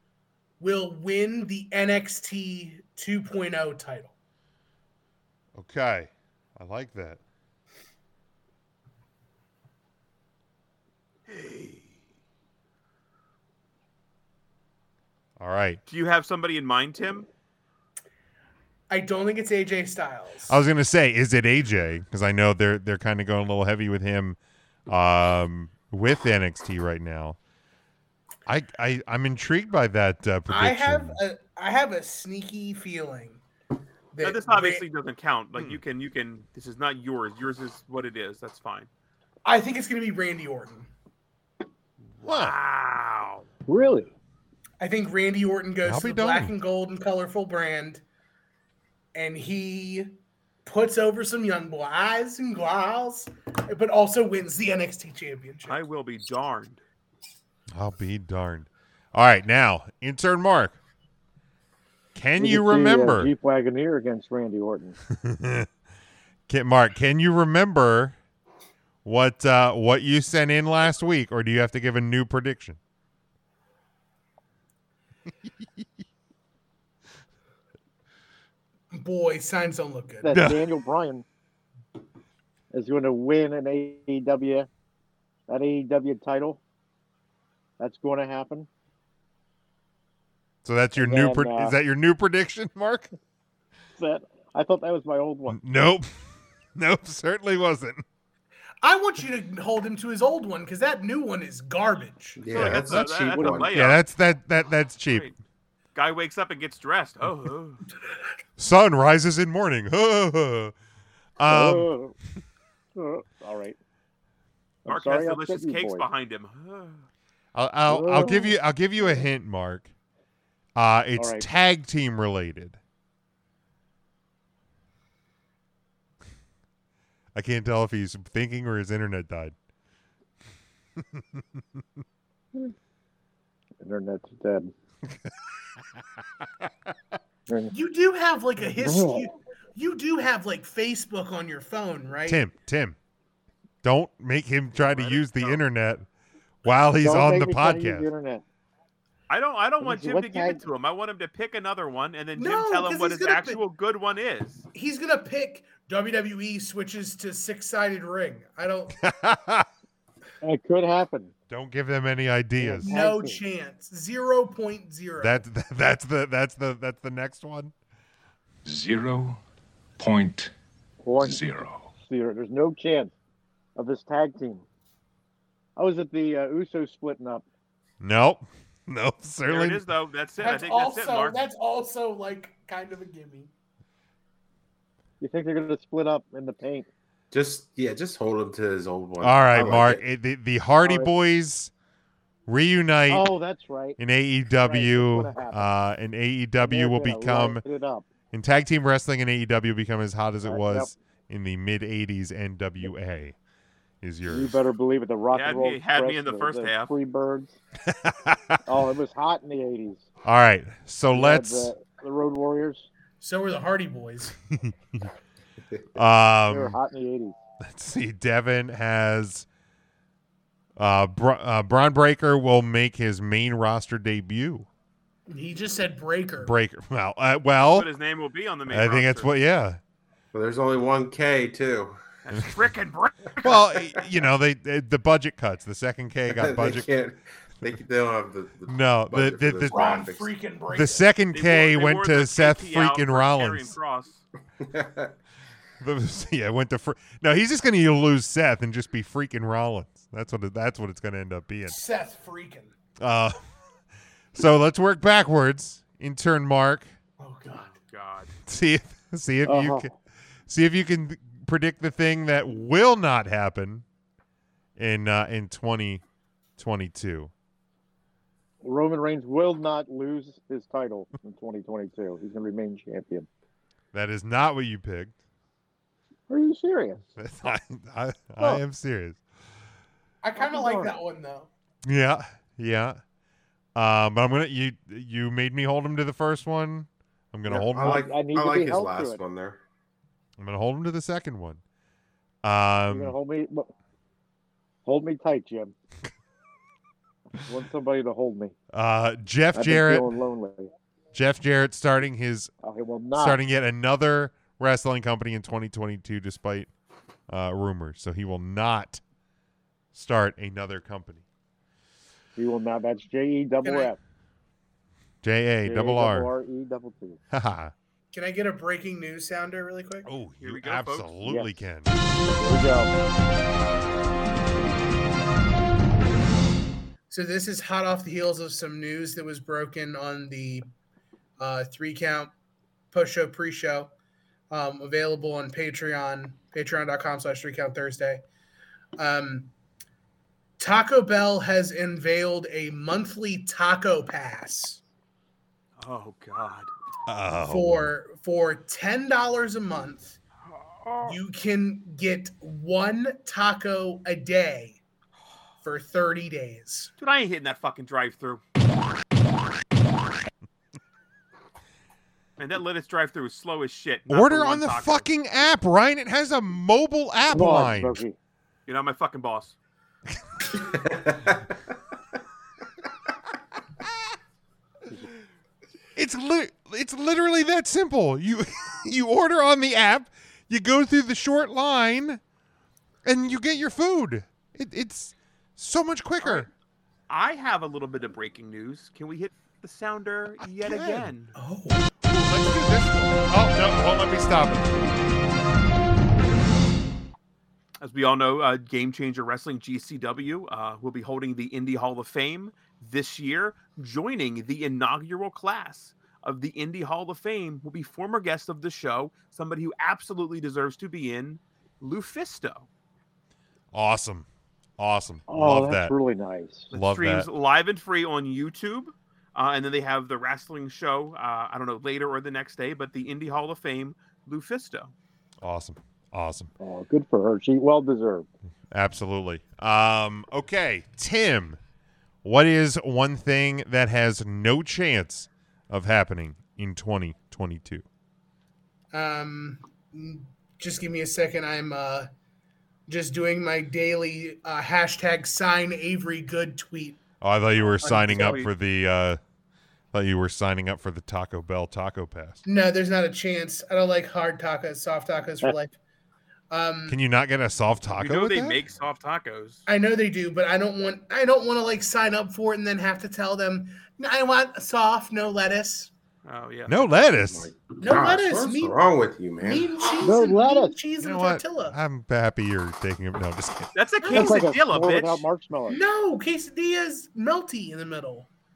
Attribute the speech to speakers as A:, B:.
A: will win the NXT 2.0 title.
B: Okay. I like that. All right.
C: Do you have somebody in mind, Tim?
A: I don't think it's AJ Styles.
B: I was gonna say, is it AJ? Because I know they're they're kind of going a little heavy with him, um, with NXT right now. I I I'm intrigued by that uh, prediction.
A: I have a I have a sneaky feeling
C: No,
A: that
C: this obviously doesn't count. Like you can, you can. This is not yours. Yours is what it is. That's fine.
A: I think it's going to be Randy Orton.
C: Wow.
D: Really?
A: I think Randy Orton goes
B: I'll
A: to
B: be
A: the black
B: darned.
A: and gold and colorful brand, and he puts over some young boys and girls, but also wins the NXT championship.
C: I will be darned.
B: I'll be darned. All right, now intern Mark, can
D: We
B: you
D: could see, uh,
B: remember?
D: Jeep Wagoneer against Randy Orton?
B: Can, Mark, can you remember what uh, what you sent in last week, or do you have to give a new prediction?
A: Boy, signs don't look good.
D: That Daniel Bryan is going to win an AEW, that AEW title. That's going to happen.
B: So that's your
D: And
B: new
D: then,
B: pred-
D: uh,
B: is that your new prediction, Mark?
D: That I thought that was my old one.
B: Nope, nope, certainly wasn't.
A: I want you to hold him to his old one because that new one is garbage.
E: Yeah, that's,
B: that's
E: a
B: a-
E: cheap
B: that's
C: a
E: one.
C: layup.
B: Yeah, that's that that that's cheap.
C: Guy wakes up and gets dressed. Oh, oh.
B: Sun rises in morning. um,
D: Uh, all right. I'm
C: Mark
D: sorry I upset
C: has delicious
D: you
C: cakes
D: boys.
C: behind him. Oh.
B: I'll, I'll, I'll give
D: Oh.
B: you I'll give you a hint, Mark. Uh, it's
D: right.
B: tag team related. I can't tell if he's thinking or his internet died.
D: Internet's dead. Internet-
A: You do have like a history. You, you do have like Facebook on your phone, right?
B: Tim, Tim, don't make him try to use the internet while he's
D: Don't
B: on
D: make
B: the
D: me try to use the
B: podcast.
D: internet.
C: I don't. I don't want
D: see,
C: Jim
D: what
C: to give it
D: tag-
C: to him. I want him to pick another one and then Jim
A: No,
C: tell him
A: 'cause
C: what
A: he's
C: his
A: gonna pick-
C: actual good one is.
A: He's gonna pick WWE switches to six sided ring. I don't.
D: It could happen.
B: Don't give them any ideas.
A: No chance. Zero point zero.
B: That, that that's the that's the that's the next one.
F: Zero point
D: Boy,
F: zero.
D: zero. There's no chance of this tag team. I was at the uh, Uso splitting up.
B: Nope. Nope.
C: There
B: Certainly.
C: it is, though. That's it.
A: that's
C: I think
A: also
C: that's it, Mark.
A: also like kind of a gimme.
D: You think they're going to split up in the paint?
E: Just yeah, just hold him to his old one.
B: All
E: I
B: right,
E: like
B: Mark.
E: it.
B: It- the, the Hardy
D: All right.
B: Boys reunite
D: Oh, that's right.
B: in
D: Right,
B: AEW.
D: that's what happened.
B: uh, and
D: They're
B: AEW will
D: gonna
B: become
D: light it up.
B: in tag team wrestling and AEW E become as hot as it
D: Right,
B: was in the mid 80s NWA is yours.
D: You better believe it. The rock
C: Had
D: and roll
C: me- had me in the
D: Express,
C: first half.
D: Freebirds. oh, it was hot in the '80s.
B: All right. So
D: You had
B: let's
D: the, the Road Warriors.
A: So were the Hardy Boys.
B: um,
D: they
E: um,
D: were hot in the '80s.
B: Let's see. Devin has uh, Br- uh Braun Breaker will make his main roster debut.
A: He just said breaker.
B: Breaker. Well, uh, well,
C: But his name will be on the main
B: I think that's what. Yeah.
E: Well, there's only one K too.
C: Frickin' breaker.
B: well, y- you know they, they the budget cuts. The second K
E: They
B: got budget.
E: can't- They, they don't have the, the
B: No, the
E: budget
B: the,
E: for
B: the,
E: those graphics.
B: the second
E: They
B: K
E: wore- they
B: went
E: wore
B: to
E: the
B: Seth
E: KP out
B: freaking
E: for
B: Rollins.
C: Cross.
B: The- yeah, went to fr- no. He's just going to lose Seth and just be freaking Rollins. That's what it, that's what it's going to end up being.
A: Seth freaking.
B: Uh, so let's work backwards. Intern Mark,
A: oh,
C: God.
B: see if, see if you
C: Uh-huh.
B: can, see if you can predict the thing that will not happen in uh, in twenty twenty two.
D: Roman Reigns will not lose his title in 2022. He's going to remain champion.
B: That is not what you picked.
D: Are you serious?
B: I, I, I
D: Oh.
B: am serious.
A: I kind of like that one though.
B: Yeah, yeah. Um, but I'm gonna you you made me hold him to the first one. I'm gonna
E: Yeah,
B: hold.
E: I
B: him.
E: like- I need I to like be his held to last it. one there.
B: I'm gonna hold him to the second one.
D: You're going to
B: Um,
D: hold me. look, Hold me tight, Jim. I want somebody to hold me.
B: uh, Jeff
D: I've
B: Jarrett.
D: Been feeling lonely.
B: Jeff Jarrett starting his
D: I will not.
B: starting yet another wrestling company in 2022, despite uh, rumors. So he will not start another company.
D: He will not. That's J E double F.
B: J A double R.
D: R E double T.
B: Haha.
A: Can I get a breaking news sounder really quick?
B: Oh,
A: here we
B: Absolutely can.
D: Here we
A: So this is hot off the heels of some news that was broken on the uh, three count post show pre show, um, available on Patreon, patreon.com slash three count Thursday. Um, Taco Bell has unveiled a monthly taco pass
C: Oh God.
B: Oh.
A: for for ten dollars a month. You can get one taco a day for thirty days.
C: Dude, I ain't hitting that fucking drive-through. Man, that lettuce drive-through is slow as shit. Not
B: Order
C: for
B: on
C: one
B: the
C: taco.
B: fucking app, Ryan. It has a mobile app line.
C: You're not my fucking boss.
B: It's li- it's literally that simple. You you order on the app, you go through the short line, and you get your food. It, it's so much quicker.
C: I have a little bit of breaking news. Can we hit the sounder yet
B: can.
C: again?
A: Oh.
B: Let's do this. Oh no! Won't let me stop it.
C: As we all know, uh, Game Changer Wrestling (GCW) uh, will be holding the Indie Hall of Fame this year. Joining the inaugural class of the Indie Hall of Fame will be former guest of the show, somebody who absolutely deserves to be in, Lufisto.
B: Awesome, awesome.
C: Oh,
B: Love
C: that's
B: that.
D: really nice.
C: It
B: Love
C: streams
B: that.
C: live and free on YouTube. Uh, and then they have the wrestling show, uh, I don't know, later or the next day, but the Indie Hall of Fame, Lufisto.
B: Awesome, awesome.
D: Oh, good for her. She well deserved.
B: Absolutely. Um, okay, Tim, what is one thing that has no chance of happening in 2022?
A: Um, n- just give me a second. I'm uh, just doing my daily uh, hashtag sign Avery good tweet.
B: Oh, I thought you were
A: On
B: signing up
A: Zoe.
B: for the. Uh, thought you were signing up for the Taco Bell Taco Pass.
A: No, there's not a chance. I don't like hard tacos, soft tacos
D: Uh,
A: for life. Um,
B: Can you not get a soft taco?
C: You know
B: with
C: they
B: that?
C: make soft tacos.
A: I know they do, but I don't want I don't want to like sign up for it and then have to tell them "No, I want soft, no lettuce.
C: Oh yeah.
B: No lettuce.
A: No
E: Gosh,
A: lettuce.
E: What's
A: meat,
E: wrong with you, man?
A: meat and cheese
D: No
A: and meat and
D: lettuce.
A: cheese
B: You
A: and
B: know what?
A: tortilla.
B: I'm happy you're taking it. No, just kidding.
C: That's a
D: That's like a
C: quesadilla,
D: s'more
C: bitch.
D: without marshmallow.
A: No, quesadilla's melty in the middle.